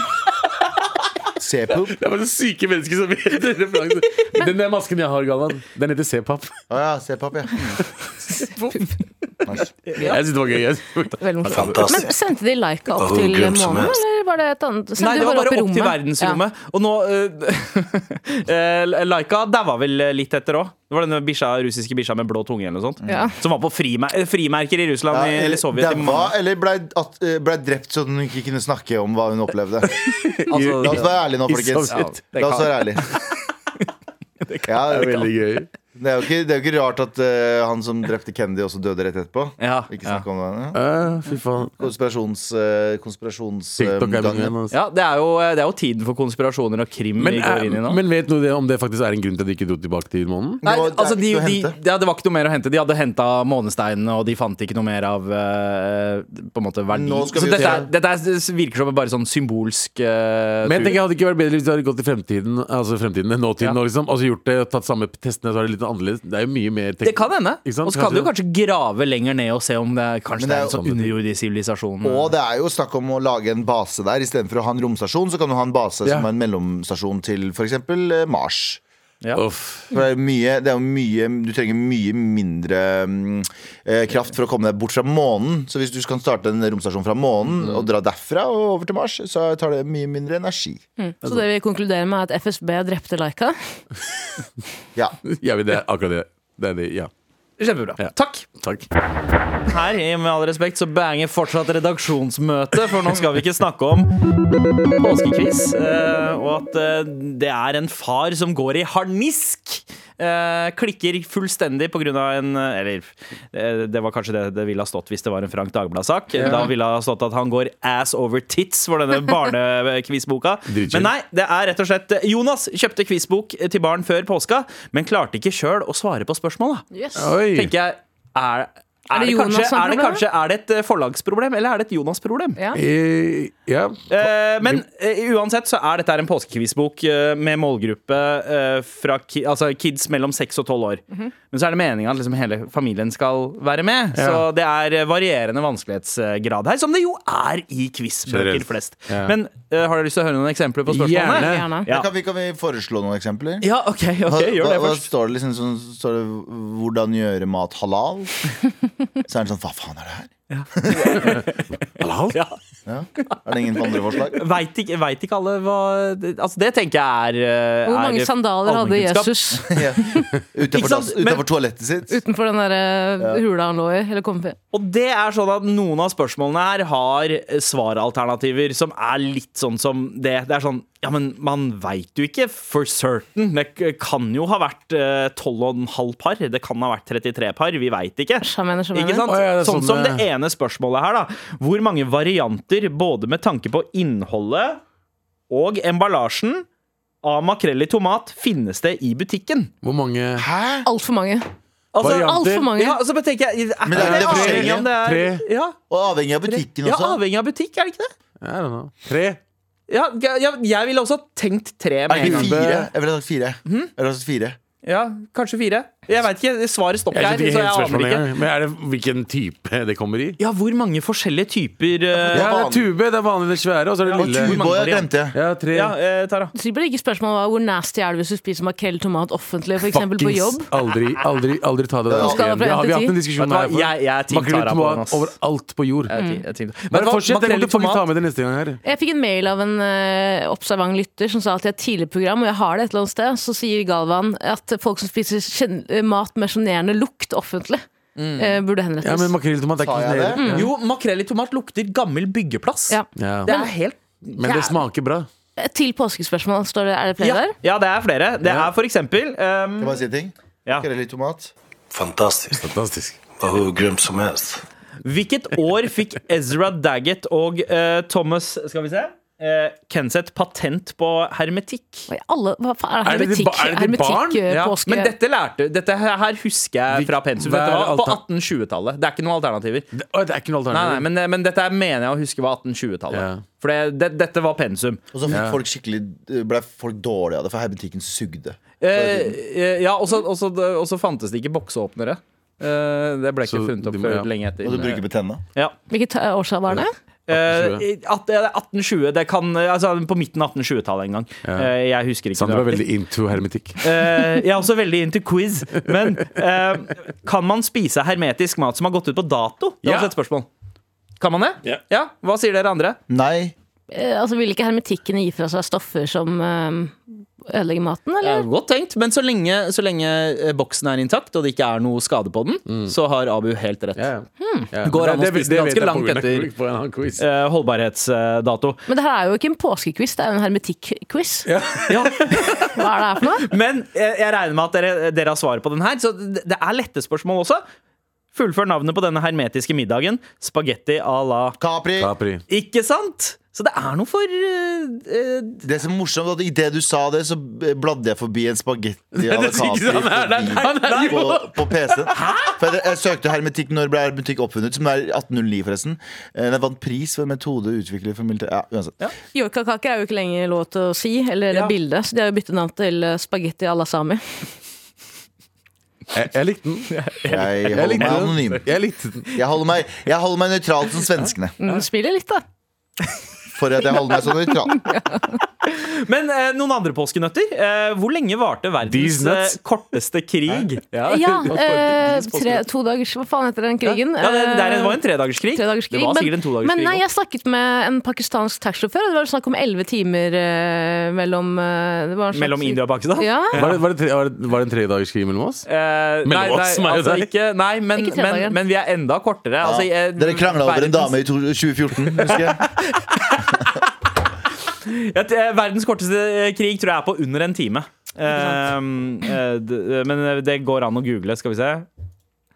C-poop. Det er bare så syke mennesker som vet referansen. Den der masken jeg har, Galvan, den heter C-pap. Å ja, C-pap, ja. Nice. Jeg synes det var gøy. Jeg synes det var gøy. Veldig morsomt. Fantastisk. Men Sendte de Laika opp til månen, eller var det et annet? Sendte Nei, de det var i bare opp til rommet? verdensrommet. Og nå eh, eh, Laika daua vel eh, litt etter òg. Det var denne bikkja, russiske bikkja med blå tunge eller noe sånt. Ja. Som var på frime eh, frimerker i Russland i, eller Sovjet. i Daua, mange- eller ble, at, eh, ble drept så hun ikke kunne snakke om hva hun opplevde. Altså, La oss være ærlige nå, I folkens. Sovjet. La oss være ærlige. Ja, Det er veldig gøy. Det er jo ikke, det er jo ikke rart at eh, han som drepte Kennedy, også døde rett etterpå. Ja, Ikke ja. snakk om det. Ja. Eh, fy faen. Konspirasjons... eh, konspirasjons eh, TikTok er gang. mange, altså. Ja, det er, jo, eh, det er jo tiden for konspirasjoner og krim men, vi går inn i nå. eh, men vet du det, om det faktisk er en grunn til at de ikke dro tilbake til månen? Nei, Det var- det er altså de, ikke noe å de, hente. ja, det var ikke noe mer å hente. De hadde henta månesteinene, og de fant ikke noe mer av eh, På en måte verdi. Nå skal Så vi jo dette, se. er- dette er- virker som en bare sånn symbolsk eh, Men jeg tur. tenker hadde det ikke vært bedre hvis de hadde gått til fremtiden Altså fremtiden, nåtiden Ja. nå, liksom. Altså gjort det, tatt samme testene, så er det litt annerledes. Det er jo mye mer det kan hende. Ikke sant? Og så kan Kanskje du kanskje grave lenger ned og se om det er, kanskje Men det det er er en sånn jo- underjordisk sivilisasjon. Og det er jo snakk om å lage en base der. Istedenfor å ha en romstasjon, så kan du ha en base Ja. som er en mellomstasjon til f.eks. Mars. Ja. Uff. For det er, jo mye, det er jo mye Du trenger mye mindre mm, eh, kraft for å komme deg bort fra månen. Så hvis du kan starte en romstasjon fra månen Mm. og dra derfra og over til Mars, så tar det mye mindre energi. Så det vi konkluderer med, er at FSB drepte Laika. Ja. Ja, men det er akkurat det. Det er det, ja. Kjempebra. Ja. Takk. Takk. Her, i med all respekt, så banger fortsatt redaksjonsmøte, for nå skal vi ikke snakke om påskekviss, eh, og at eh, det er en far som går i harnisk. eh, klikker fullstendig pga. en eh, Eller eh, det var kanskje det det ville ha stått hvis det var en Frank Dagblad-sak. Da ville det ha stått at han går ass over tits for denne barnekvissboka. Dritkjent. Men nei, det er rett og slett eh, Jonas kjøpte quizbok til barn før påska, men klarte ikke sjøl å svare på spørsmål. Da Yes. Oi. tenker jeg er, er, Er det det Jonas kanskje, som er, det problemet? kanskje, er det et eh, forlagsproblem, eller er det et Jonas-problem? Ja. Eh, ja. Eh, men eh, uansett så er dette her en påskekvissbok eh, med målgruppe eh, fra ki altså kids mellom 6 og 12 år. Mhm. Men så er det meninga at liksom hele familien skal være med. Så det er eh, varierende vanskelighetsgrad her, som det jo er i quizbøker Generelt. flest. Ja. Men eh, har dere lyst til å høre noen eksempler på spørsmålene? Gjerne. Gjerne. Ja. Kan, vi, kan vi foreslå noen eksempler? Ja, ok, ok, gjør hva, det hva først. står det liksom sånn, står det, Hvordan gjøre mat halal? Så er det sånn Hva faen er det her? Halal? Ja. Ja. Er det ingen andre forslag? Veit ikke, vet ikke alle hva Altså, det tenker jeg er eh, Hvor er mange sandaler hadde allmennkunnskap. Jesus Ja. Ikke Utenfor, sant? dass- Men- utenfor toalettet sitt? utenfor den der eh, hula han lå i? Eller kom Og det er sånn at noen av spørsmålene her har eh, svaralternativer som er litt sånn som det. Det er sånn Ja, men man veit jo ikke for certain. Det k- kan jo ha vært eh, 12,5 par. Det kan ha vært 33 par. Vi veit ikke. Skjønner, skjønner. Ikke sant? Å, ja, det er sånn, sånn, som det eh, ene spørsmålet her, da. Hvor mange varianter, både med tanke på innholdet og emballasjen, av makrell i tomat finnes det i butikken? Hvor mange Hæ? Altfor mange. Altså, Varianter? Altfor mange. ja, altså, bare tenker jeg er Men det er- det er avhengig om det Tre. er- Ja. Og avhengig av butikken Ja, også. avhengig av butikk, er det ikke det? I don't know. Tre? Ja, ja, ja, jeg ville også tenkt tre Er med det en ikke gang. fire? Jeg ville sagt fire. Hmm? Jeg ville sagt fire. Ja, kanskje fire. Jeg veit ikke. Svaret stopper Jeg her. skjønte ikke Så jeg helt aner spørsmålet ikke. engang. Men er det hvilken type det kommer i? Ja, hvor mange forskjellige typer eh, Ja, det er vanlig. tube, det er vanlig det svære, og så er det Ja, lille. Hvor mange Boy, jeg varianter? glemte jeg. Ja, tre. Ja, eh, Tara. Så det blir ikke spørsmålet var hvor nasty er det hvis du spiser makrell i tomat offentlig, f.eks. på Fuckings jobb? Aldri, aldri, aldri ta det der Du opp skal igjen. fra Vi har, vi har en til hatt en ti. diskusjon Vet du hva? her. før. Jeg- jeg er team Makrell i Tara på tomat den, ass. overalt på jord. Mm. Men Bare fortsett, jeg kommer til å faktisk ta med det neste gang her. Jeg fikk en mail av en eh, observant lytter som sa at jeg har et tidligere program, og jeg har det et eller annet sted. Så sier Galvan at folk som spiser kjen- eh, mat med sjenerende lukt offentlig, Mm. eh, burde henrettes. Ja, men makrell i tomat er Sa ikke jeg det? sånn Jo, makrell i tomat lukter gammel byggeplass. Mm. Ja. Ja. Det er helt Men det smaker bra. Til påskespørsmål, står det, er det flere ja, der? ja, det er flere. Det Ja. er for eksempel ehm, Kan jeg bare si en ting? Ja. Skal jeg ha litt tomat? Fantastisk. Fantastisk. Var hur grym som helst. Hvilket år fikk Ezra Daggett og eh, Thomas Skal vi se eh, Kenseth patent på hermetikk? Oi, Alle, hva faen, Er er det til hermetikk, ba- er det til barn? hermetikk eh, Ja, påske? Men dette lærte Dette her her husker Vi- jeg fra pensum. Dette hver var på alter- 1820-tallet. Det er ikke noen alternativer. Nei, Det, å, det er ikke noe nei, alternativ. men, eh, men dette her mener jeg å huske var 1820-tallet. Ja. For det, det, dette var pensum. Og så fikk Ja. folk skikkelig ble folk dårlige av det, for hermetikken sugde. Eh, eh, ja, og så- og så og så fantes det ikke bokseåpnere. Eh, det ble ikke Så funnet opp du må- før ja. lenge etter. Og du bruker på tenna. ja. Hvilket eh, årsak var det? Eh, i- at- det er 1820 det kan, altså, På midten av 1820-tallet en gang. Eh, jeg husker ikke. Sander var nøyaktig. veldig into hermetikk. Eh, jeg er også veldig into quiz. Men eh, kan man spise hermetisk mat som har gått ut på dato? Det er Ja. også et spørsmål. Kan man det? Ja. Hva sier dere andre? Nei. Eh, Altså, Ville ikke hermetikken gi fra seg stoffer som eh, ødelegge maten, Det eller? er Godt tenkt, men så lenge, så lenge eh, boksen er intakt og det ikke er noe skade på den, så har Abu helt rett. Mm. Ja, ja. Ja. Går Det- an å det- spise det ganske vet jeg på langt grunn av- etter. på en annen quiz. Eh, Holdbarhetsdato. Men det her er jo ikke en påskequiz, det er jo en hermetikk-quiz. Hva er det her for noe? Men eh, jeg regner med at dere, dere har svaret på den her, så det det er lette spørsmål også. Fullfør navnet på denne hermetiske middagen. Spagetti à la Capri. Capri. Ikke sant? Så det er noe for eh, eh, Det som er morsomt, at idet du sa det, så bladde jeg forbi en spagetti à la det sier Capri ikke han er der. forbi Han er på, jo- på PC-en. For jeg, jeg søkte hermetikk når ble hermetikk oppfunnet, som er 1809, forresten. Eh, Den vant pris for en metode utviklet for militæret Ja, uansett. Yorkakaker er jo ikke lenger lov til å si, eller Ja. bilde, så de har jo byttet navn til eh, spagetti à la sami. Jeg, jeg likte Jeg den. Jeg holder meg likte anonym. den. Jeg likte den. Jeg holder meg, jeg holder meg nøytral som svenskene. Mm, Spiller litt, da. For at jeg holder meg så nøytral. Men eh, noen andre påskenøtter? Eh, hvor lenge varte verdens These nuts. eh, korteste krig? Ja. Ja, eh, tre, to dagers Hva faen heter den krigen? Ja, det, det er- det var en Eh, tredagerskrig. tredagerskrig, det var men- sikkert en Men todagerskrig. nei, også. jeg snakket med en pakistansk taxisjåfør, og det var snakk om elleve timer eh, mellom eh, det var en slags- Mellom India og Pakistan? Ja. Var det, var det, tre, var det, var det en tredagerskrig mellom oss? Eh, nei, Mellom nei, oss, meg og altså, deg. ikke, nei men, Ikke men, tredagen. men vi er enda kortere. Altså, Ja. jeg- Dere krangla over en dame i to- 2014, husker jeg. verdens, ja, eh, verdens korteste eh, krig tror jeg er på under en time. Eh, eh, d- men det går an å google, skal vi se.